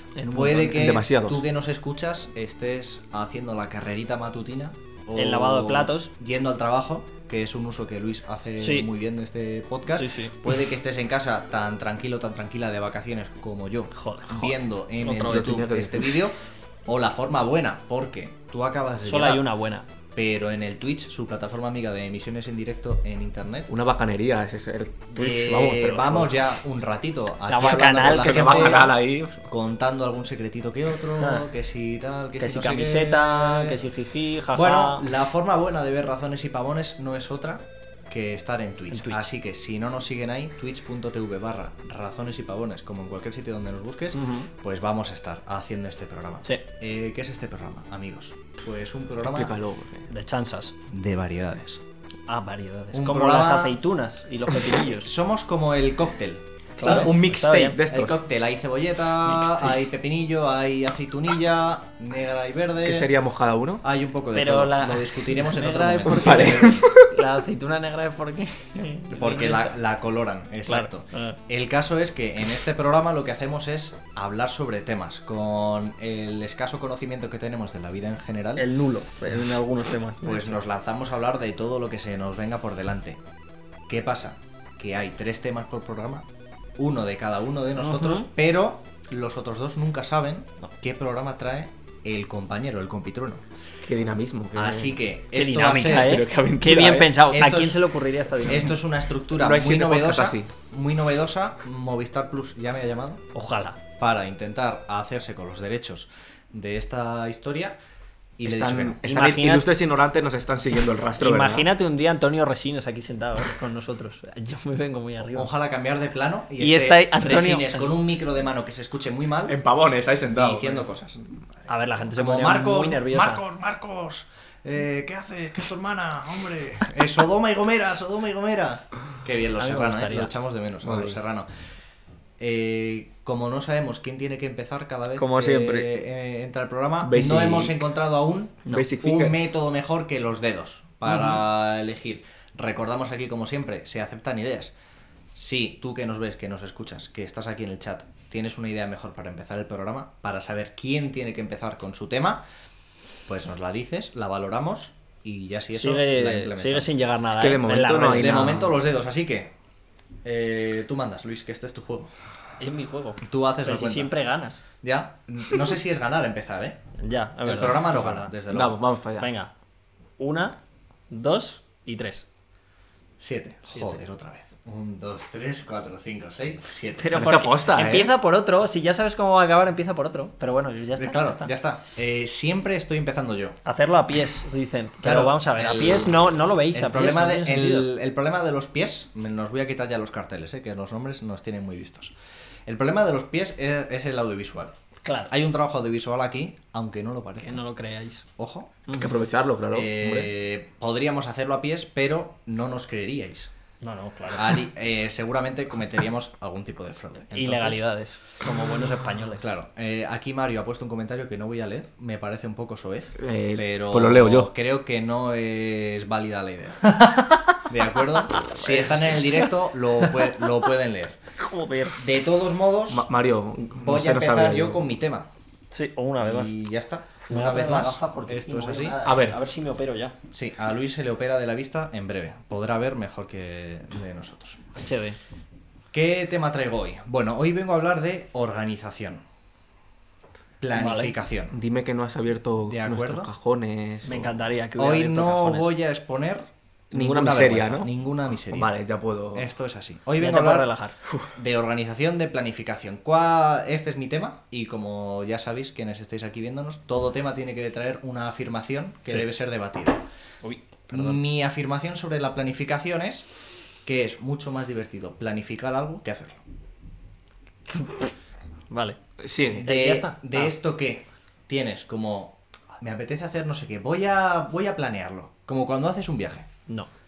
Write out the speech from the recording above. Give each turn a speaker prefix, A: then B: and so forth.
A: En un
B: Puede
A: montón.
B: que
C: Demasiados.
B: tú que nos escuchas estés haciendo la carrerita matutina. o
A: El lavado de platos.
B: Yendo al trabajo, que es un uso que Luis hace
A: Sí.
B: muy bien de este podcast.
A: Sí, sí.
B: Puede que estés en casa tan tranquilo, tan tranquila de vacaciones como yo,
A: Joder, joder.
B: viendo en el
A: Otra
C: vez tenía
B: YouTube
C: que
B: este
C: decir.
B: vídeo. O la forma buena, porque tú acabas de
A: Solo
B: llegar,
A: hay una buena.
B: pero en el Twitch, su plataforma amiga de emisiones en directo en internet.
C: Una bacanería, ese es el Twitch.
B: que
C: vamos, pero
B: Eh, vamos ya un ratito. aquí
A: La
B: hablando con
A: bacanal, que
C: Que
A: se
C: se
B: gente,
C: va a cagar ahí.
B: Contando algún secretito que otro,
A: Ah.
B: que si tal, que,
A: Que si
B: no sé qué.
A: camiseta, que si jiji, jaja.
B: Bueno, la forma buena de ver razones y pavones no es otra que estar en Twitch.
A: En Twitch.
B: Así que si no nos siguen ahí, twitch.tv barra razones y pavones, como en cualquier sitio donde nos busques,
A: Ujú.
B: pues vamos a estar haciendo este programa.
A: Sí.
B: Eh, ¿Qué es este programa, amigos? Pues un programa
C: Explícalo.
A: De chanzas.
B: de variedades.
A: Ah, variedades.
B: Un
A: Como
B: programa-
A: las aceitunas y los pepinillos.
B: Somos como el cóctel.
A: Claro.
C: Un
A: Está
C: mixtape
A: bien.
C: de
B: El
C: estos.
B: cóctel, hay cebolleta,
A: Mixtape.
B: hay pepinillo, hay aceitunilla, negra y verde.
C: ¿Qué seríamos cada uno?
B: Hay un poco de
A: Pero
B: todo.
A: la.
B: Lo discutiremos en otro
A: negra es
B: momento.
A: porque-
C: Vale.
A: La aceituna negra es porque.
B: Porque la, la coloran, exacto.
A: Claro. eh.
B: El caso es que en este programa lo que hacemos es hablar sobre temas con el escaso conocimiento que tenemos de la vida en general.
A: El nulo, en algunos temas.
B: Pues nos lanzamos a hablar de todo lo que se nos venga por delante. ¿Qué pasa? Que hay tres temas por programa, uno de cada uno de nosotros,
A: Ujú.
B: pero los otros dos nunca saben
A: No.
B: qué programa trae el compañero, el compitruno.
C: Qué dinamismo. qué-
B: Así ah, que
A: Qué
B: Pues esto va a
A: dinámica,
B: ser-
A: ¿eh?
C: Pero qué aventura,
A: Qué bien
C: ¿eh?
A: pensado. ¿A
B: Esto
A: quién
B: es-
A: se le ocurriría esta dinámica?
B: Esto es una estructura
C: No hay
B: muy
C: siete podcasts
B: novedosa,
C: así.
B: muy novedosa. Movistar Plus ya me ha llamado
A: Ojalá.
B: para intentar hacerse con los derechos de esta historia y le he dicho que no.
C: Están, están
A: Imagina-
C: ilustres ignorantes nos están siguiendo el rastro. ¿verdad?
A: Imagínate un día Antonio Resines aquí sentado ¿eh? con nosotros. Yo me vengo muy arriba.
B: Ojalá cambiar de plano y,
A: Y
B: esté
A: está Antonio-
B: Resines con un micro de mano que se escuche muy mal
C: En pavones, ahí sentado.
B: y diciendo cosas.
A: A ver, la gente se
B: Como
A: pone
B: Marcos,
A: muy nerviosa.
B: Marcos, Marcos, eh, ¿qué haces? ¿Qué es tu hermana? Hombre, Eh, Sodoma y Gomera, Sodoma y Gomera. Qué bien, los
A: A mí me
B: Serrano, eh,
A: gustaría.
B: lo echamos de menos, a
C: Muy
B: los
C: bien.
B: Serrano. Eh, como no sabemos quién tiene que empezar cada vez
C: Como
B: que
C: siempre.
B: eh, entra el programa,
C: Basic-
B: no hemos encontrado aún
C: No. Basic
B: un
C: figures.
B: método mejor que los dedos para elegir. Recordamos aquí, como siempre, se aceptan ideas. Si tú que nos ves, que nos escuchas, que estás aquí en el chat, tienes una idea mejor para empezar el programa, para saber quién tiene que empezar con su tema, pues nos la dices, la valoramos y ya si eso la
A: Sigue,
B: implementamos.
A: sigue sin llegar nada.
C: Que de
A: ¿eh? En
C: momento
A: las
C: no hay
A: redes.
B: De
C: nada.
B: momento los dedos, así que eh, tú mandas, Luis, que este es tu juego.
A: Es mi juego.
B: Tú haces
A: Pero
B: la
A: si
B: cuenta.
A: siempre ganas.
B: Ya, no sé si es ganar empezar, ¿eh?
A: Ya, es
B: El
A: verdad.
B: programa no gana, desde luego.
C: Vamos, vamos para allá.
A: Venga. Una, dos y tres.
B: Siete. Joder, otra vez. Un, dos, tres, cuatro, cinco, seis, siete.
A: Pero
C: Parece
A: porque
C: aposta, ¿eh?
A: empieza por otro. Si ya sabes cómo va a acabar, empieza por otro. Pero bueno, ya está.
B: claro,
A: ya está.
B: ya está. Eh, siempre estoy empezando yo.
A: Hacerlo a pies, dicen.
B: Claro,
A: pero vamos a ver, a
B: el-
A: pies no, no lo veis.
B: El
A: a pies
B: problema,
A: no
B: de,
A: tiene
B: el,
A: sentido.
B: el problema de los pies, me- nos voy a quitar ya los carteles, eh, que los nombres nos tienen muy vistos. El problema de los pies es, es el audiovisual.
A: Claro,
B: Hay un trabajo audiovisual aquí, aunque no lo parezca.
A: que no lo creáis.
B: Ojo.
C: Hay que aprovecharlo, claro. hombre.
B: Eh, podríamos hacerlo a pies, pero no nos creeríais.
A: No, no, claro.
B: Ari- eh, seguramente cometeríamos algún tipo de fraude. Entonces,
A: Ilegalidades, como buenos españoles.
B: Claro, eh, aquí Mario ha puesto un comentario que no voy a leer, me parece un poco soez,
C: Eh,
B: pero
C: pues lo leo yo.
B: creo que no es válida la idea. ¿De acuerdo? Si están en el directo, lo, pue- lo pueden leer.
A: Joder.
B: De todos modos,
C: Ma- Mario,
B: voy
C: no
B: a
C: se nos
B: empezar
C: abre.
B: yo con mi tema.
A: Sí, o una vez más.
B: Y ya está.
A: Me voy
B: Una
A: a poner
B: vez
A: la
B: más,
A: gafa porque
B: esto
A: no
B: es
A: veo
B: así.
A: nada.
C: A ver.
A: a ver si me opero ya.
B: Sí, a Luis se le opera de la vista en breve. Podrá ver mejor que de nosotros.
A: Chévere.
B: ¿Qué tema traigo hoy? Bueno, hoy vengo a hablar de organización. Planificación.
C: Dime que no has abierto
B: De acuerdo.
C: nuestros cajones.
A: Me
C: o-
A: encantaría que hubiera
B: Hoy
A: abierto
B: no
A: cajones.
B: voy a exponer
C: Ninguna miseria,
B: vergüenza,
C: ¿no?
B: Ninguna miseria.
C: Vale, ya puedo.
B: Esto es así. Hoy
A: Ya
B: vengo a
A: te
B: hablar
A: puedes relajar.
B: de organización, de planificación. ¿Cuál- Este es mi tema y como ya sabéis quienes estáis aquí viéndonos, todo tema tiene que traer una afirmación que
A: Sí.
B: debe ser debatida.
A: Uy, perdón.
B: Mi afirmación sobre la planificación es que es mucho más divertido planificar algo que hacerlo.
A: Vale.
C: Sigue.
B: de,
A: ya está.
B: de
A: Ah.
B: esto que tienes como me apetece hacer no sé qué, voy a voy a planearlo, como cuando haces un viaje.
A: No.